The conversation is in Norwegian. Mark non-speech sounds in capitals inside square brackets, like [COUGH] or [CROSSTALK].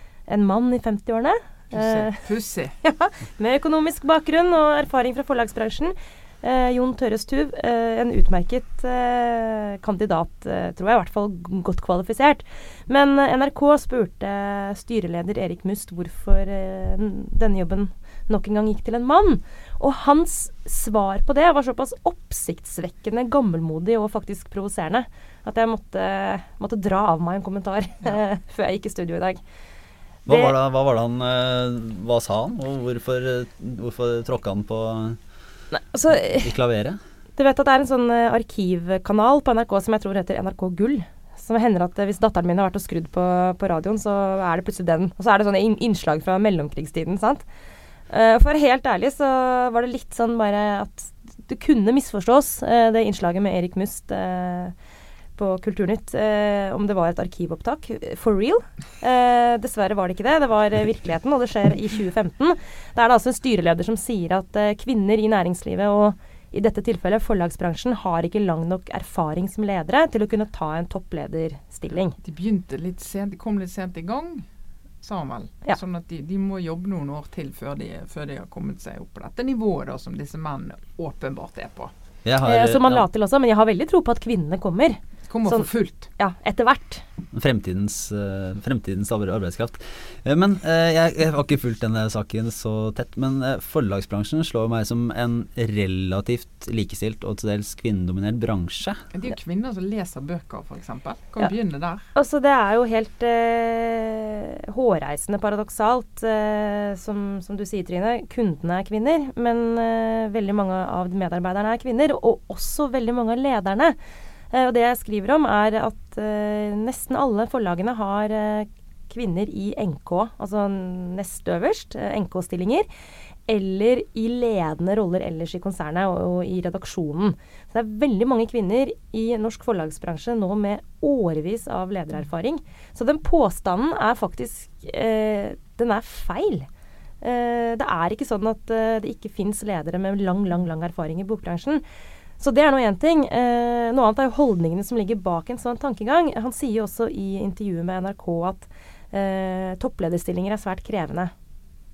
En mann i 50-årene. Pussig. [LAUGHS] ja, med økonomisk bakgrunn og erfaring fra forlagsbransjen. Eh, Jon Tørres Tuv, eh, en utmerket eh, kandidat, eh, tror jeg, i hvert fall godt kvalifisert. Men eh, NRK spurte styreleder Erik Must hvorfor eh, denne jobben nok en gang gikk til en mann. Og hans svar på det var såpass oppsiktsvekkende gammelmodig og faktisk provoserende at jeg måtte, måtte, dra av meg en kommentar [LAUGHS] ja. før jeg gikk i studio i dag. Hva var, det, hva var det han Hva sa han, og hvorfor, hvorfor tråkka han på Nei, altså, [LAUGHS] I klaveret? Du vet at det er en sånn uh, arkivkanal på NRK som jeg tror heter NRK Gull. Som hender at uh, hvis datteren min har vært og skrudd på, på, radioen, så er det plutselig den. Og så er det sånne innslag fra mellomkrigstiden, sant. Uh, for helt ærlig så var det litt sånn bare at det kunne misforstås, det innslaget med Erik Must på Kulturnytt eh, om det var et arkivopptak. For real. Eh, dessverre var det ikke det. Det var eh, virkeligheten, og det skjer i 2015. Da er det altså en styreleder som sier at eh, kvinner i næringslivet og i dette tilfellet forlagsbransjen har ikke lang nok erfaring som ledere til å kunne ta en topplederstilling. De begynte litt sent, de kom litt sent i gang. sa han vel. Ja. Sånn at de, de må jobbe noen år til før de, før de har kommet seg opp på dette nivået da, som disse mennene åpenbart er på. Jeg har, Eh, som man ja, la til også, men jeg har veldig tro på at kvinnene kommer. Kommer Sånn- for fullt. Ja, etter hvert. fremtidens, eh, fremtidens arbeidskraft. Eh, men eh, jeg, jeg har ikke fulgt denne saken så tett. Men forlagsbransjen slår meg som en relativt likestilt og til dels kvinnedominert bransje. Det er jo kvinner som leser bøker, f.eks. Kan Ja. begynne der. Altså, det er jo helt eh, hårreisende paradoksalt, eh, som, som du sier, Trine. Kundene er kvinner, men eh, veldig mange av medarbeiderne er kvinner. Og også veldig mange av lederne. Eh, og det jeg skriver om, er at eh, nesten alle forlagene har eh, kvinner i NK, altså nest øverst, NK-stillinger. Eller i ledende roller ellers i konsernet og, og i redaksjonen. Så det er veldig mange kvinner i norsk forlagsbransje nå med årevis av ledererfaring. Så den påstanden er faktisk eh, Den er feil. Eh, det er ikke sånn at eh, det ikke fins ledere med lang, lang, lang erfaring i bokbransjen. Så det er nå én ting. Eh, noe annet er jo holdningene som ligger bak en sånn tankegang. Han sier jo også i intervjuet med NRK at eh, topplederstillinger er svært krevende.